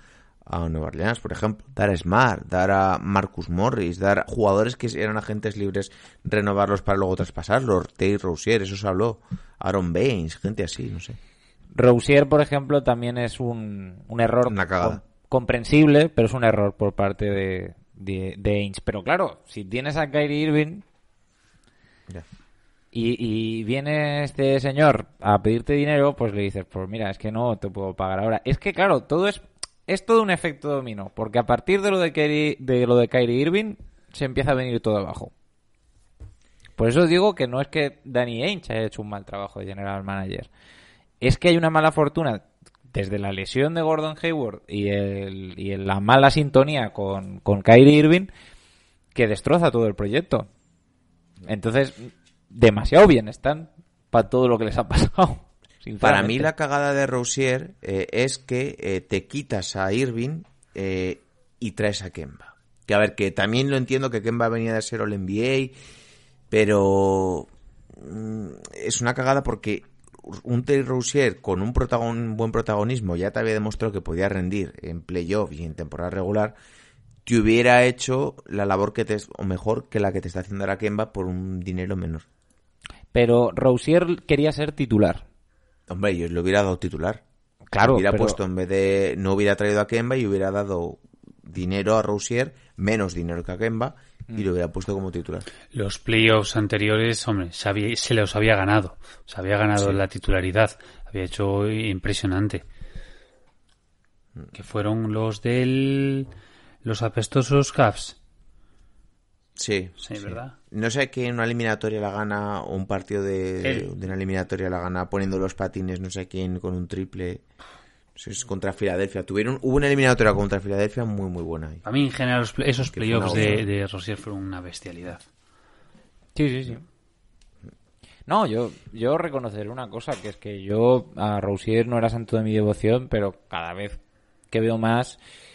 a Nueva Orleans, por ejemplo, dar a Smart, dar a Marcus Morris, dar a jugadores que eran agentes libres, renovarlos para luego traspasarlos, Tate Rousier, eso se habló, Aaron Baines, gente así, no sé. Rousier, por ejemplo, también es un, un error Una cagada. Comprensible, pero es un error por parte de, de. Pero claro, si tienes a Kyrie Irving y viene este señor a pedirte dinero, pues le dices, pues mira, es que no te puedo pagar ahora. Es que claro, todo es es todo un efecto dominó, porque a partir de lo de Kyrie, de lo de Kyrie Irving se empieza a venir todo abajo. Por eso digo que no es que Danny Ainge haya hecho un mal trabajo de general manager. Es que hay una mala fortuna desde la lesión de Gordon Hayward y, el, y la mala sintonía con, con Kyrie Irving que destroza todo el proyecto. Entonces, demasiado bien están para todo lo que les ha pasado. Para mí la cagada de Rousier eh, es que eh, te quitas a Irving eh, y traes a Kemba. Que a ver, que también lo entiendo que Kemba venía de ser All NBA, pero mm, es una cagada porque un Terry Rousier con un, protagon- un buen protagonismo ya te había demostrado que podía rendir en playoff y en temporada regular, te hubiera hecho la labor que te o mejor que la que te está haciendo ahora Kemba por un dinero menor. Pero Rousier quería ser titular. Hombre, yo le hubiera dado titular. Claro, hubiera pero- puesto en vez de no hubiera traído a Kemba y hubiera dado dinero a Rousier, menos dinero que a Kemba y lo hubiera puesto como titular. Los playoffs anteriores, hombre, se, había- se los había ganado. Se había ganado la titularidad. Había hecho impresionante. Que fueron los del... Los apestosos Cavs. Sí, Sí, ¿verdad? No sé que en una eliminatoria la gana o un partido de, de una eliminatoria la gana poniendo los patines, no sé quién, con un triple. Es contra Filadelfia. Tuvieron, hubo una eliminatoria contra Filadelfia muy, muy buena ahí. A mí, en general, esos playoffs de, de Rosier fueron una bestialidad. Sí, sí, sí. No, yo, yo reconoceré una cosa, que es que yo a Rousier no era santo de mi devoción, pero cada vez que veo más,